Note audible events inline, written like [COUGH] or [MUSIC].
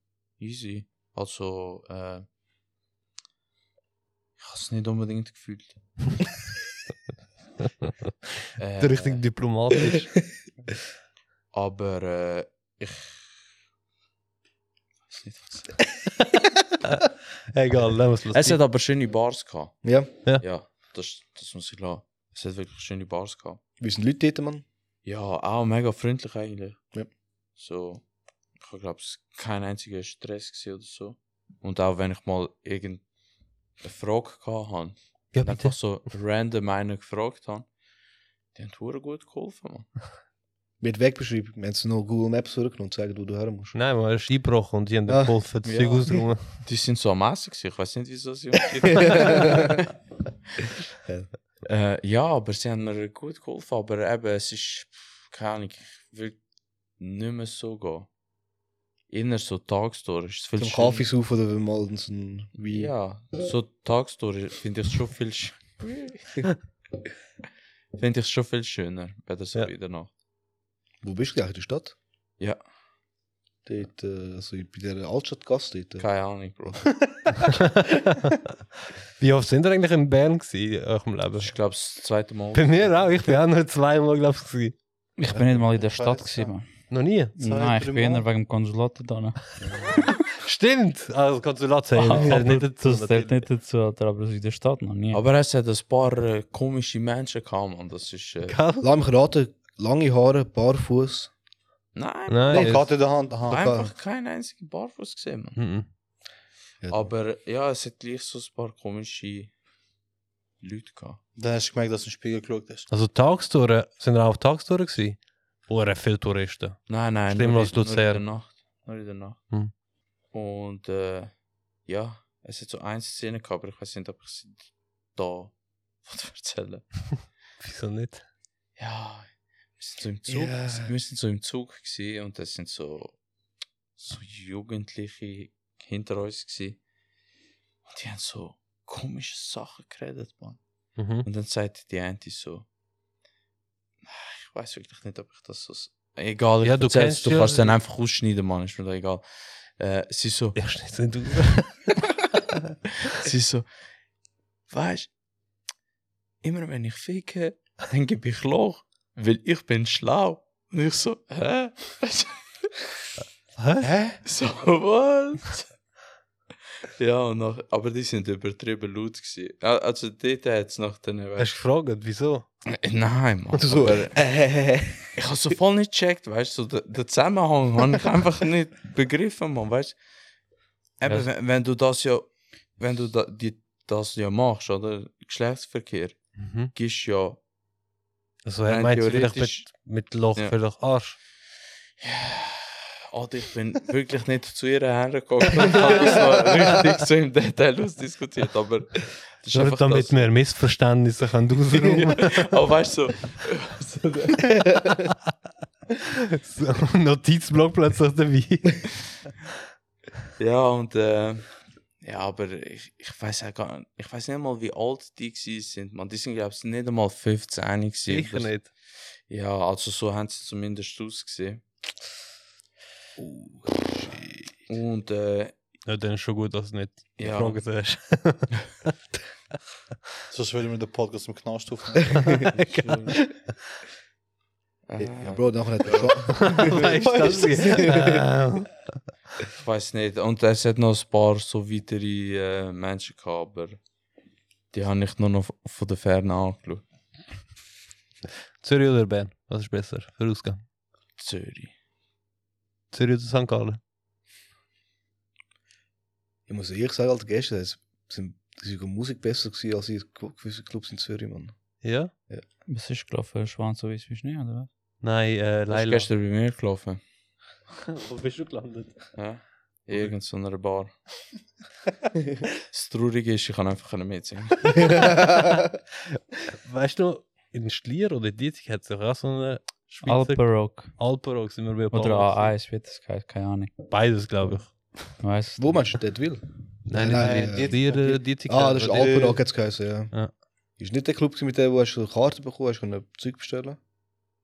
Easy. Also, äh, ich habe es nicht unbedingt gefühlt. äh, Der richtig diplomatisch. Aber äh, ich. Weiß nicht, was [LAUGHS] Egal, lass uns los. es hat aber schöne Bars gehabt. Ja. Ja. Ja, das, das muss ich lassen. Es hat wirklich schöne Bars gehabt. Wie sind die Leute dort, Mann? Ja, auch mega freundlich eigentlich. Ja. So, ich glaube, es war kein einziger Stress gewesen oder so. Und auch wenn ich mal irgendeine Frage gehabt habe, ja, Und bitte. einfach so random einen gefragt haben. Die haben hure gut geholfen, man. Mit Wegbeschreibung. Wir haben sie noch Google Maps zurückgenommen und zeigen, wo du her [LAUGHS] musst. Nein, man, er ist eingebrochen und die haben Ah. den geholfen, das Ja. Zeug ausräumen. Die sind so mäßig, ich weiß nicht, wieso [LAUGHS] sie uns die- äh, Ja, aber sie haben mir gut geholfen, aber eben, es ist, pff, keine Ahnung, ich will nicht mehr so gehen. Inner so tagsdurch ist es viel Zum schöner. Kaffee saufen oder wenn mal so ein Wein. Ja, so tagsdurch finde ich es schon viel sch Finde ich es schon viel schöner, wenn so Ja. wieder noch. Wo bist du eigentlich? In der Stadt? Ja. Dort, äh, also bei der Altstadtgasse dort. Keine Ahnung, Bro. Wie oft sind ihr eigentlich in Bern gewesen, in eurem Leben? Das ist, glaube ich, das zweite Mal. Bei mir auch, ich bin auch nur zweimal, glaube ich, gewesen. Ich bin nicht mal in der Stadt Scheiße. gewesen. man. Noch nie. Zwei, Nein, ich drei bin eher Mal. wegen dem Konsulat da. Stimmt! Also, Konsulat zählt Ah, zählt nicht dazu. Das zählt nicht dazu, Alter, aber in der Stadt noch nie. Aber es hat ein paar äh, komische Menschen gehabt, und das ist. Äh, Gell? Lass mich raten, lange Haare, Barfuß. nein, Noch Nein. Karte in der Hand. Aha. einfach kein einziger Barfuß gesehen. Man. Mhm. Ja. Aber ja, es hat gleich so ein paar komische Leute gehabt. Dann hast du gemerkt, dass du in den Spiegel geschaut hast. Also, Tagstouren, sind wir auch auf Tagstouren gewesen? Oder viele Touristen? Nein, nein, Schlimmer nur, als in- nur in der Luzern. Nacht. Nur in der Nacht. Hm. Und äh, ja, es hat so eine Szene gehabt, aber ich weiß nicht, ob ich sie da [LAUGHS] was erzählen. Wieso nicht? ja, wir sind so im Zug, Ja. wir sind so im Zug gewesen und das sind so, so Jugendliche hinter uns gewesen. Und die haben so komische Sachen geredet, Mann. Mhm. Und dann sagte die eine so, "Ah, ich weiß wirklich nicht, ob ich das so, s- egal, ich Ja, du erzähl's, kennst du ja- kannst dann einfach ausschneiden, Mann, ist mir da egal. Äh, [LAUGHS] sie so, Ja, schnitt sind du. sie so, weißt immer wenn ich ficke, dann gebe ich Loch, weil ich bin schlau. Und ich so, hä? Hä? [LAUGHS] So, was? [LAUGHS] ja, und noch, aber die sind übertrieben laut gewesen. Al- Also, dort hat es noch den Hast du gefragt, wieso? Nein, Mann. Und du so, aber äh, äh, äh, ich habe so voll nicht gecheckt, weißt du, so, den, den Zusammenhang habe ich [LAUGHS] einfach nicht begriffen, Mann, weißt du. Eben, Ja. wenn, wenn du das ja, wenn du da, die, das ja machst, oder? Geschlechtsverkehr, Mhm. gibst ja, Also er Nein, meint sie vielleicht theoretisch- mit, mit Loch Ja. vielleicht Arsch. Alter, oh, ich bin [LAUGHS] wirklich nicht zu ihr hergekommen und habe das noch richtig so im Detail ausdiskutiert, aber das ist Nur einfach damit das. wir Missverständnisse können ausräumen [LAUGHS] Aber weißt du, so, [LAUGHS] So, Notizblock plötzlich dabei. Ja, und äh, ja, aber ich, ich weiß ja gar nicht, ich weiß nicht mal, wie alt die gewesen sind. Man, die sind, glaube ich, nicht einmal 15 gewesen. Sicher Oder- nicht. Ja, also so haben sie zumindest ausgesehen. Oh, Und [LAUGHS] äh, Ja, dann ist schon gut, dass du nicht Ja. gefragt [LAUGHS] hast. Sonst würde ich mir den Podcast im Knast aufnehmen. [LAUGHS] Ja, äh, Bro, nachher hat er Weißt du das? Ähm, ich weiß nicht. Und es hat noch ein paar so weitere äh, Menschen gehabt, aber die habe ich nur noch v- von der Ferne angeschaut. [LAUGHS] Zürich oder Bern? Was ist besser für Ausgang? Zürich. Zürich oder St. Gallen? [LAUGHS] Ich muss ehrlich sagen, Alter, gestern es sind die Musik besser gewesen, als ich gewisse Clubs in Zürich, Mann. Ja? Was ist gelaufen? Schwan so weiß wie Schnee, oder Nein, äh, Das ist Leila. gestern bei mir gelaufen. [LAUGHS] Wo bist du gelandet? Ja. Irgend so einer [LAUGHS] Bar. das Traurige ist, ich kann einfach nicht mitsingen. Weißt du, in Schlier oder Dietig hat sich auch so eine was? Alperock. Alperock sind wir bei Oder Palmas. A1 wird das geheißen, keine Ahnung. Beides, glaube ich. Ich weiss es Wo nicht. meinst du, Deadville? Nein, Nein, nicht äh, in Schlier, äh, Dietig. Ah, das ist aber Alpenrock, hat es geheißen, ja. Ja. Ist nicht der Club gewesen, mit dem wo hast du eine Karte bekommen hast, können Zeug bestellen.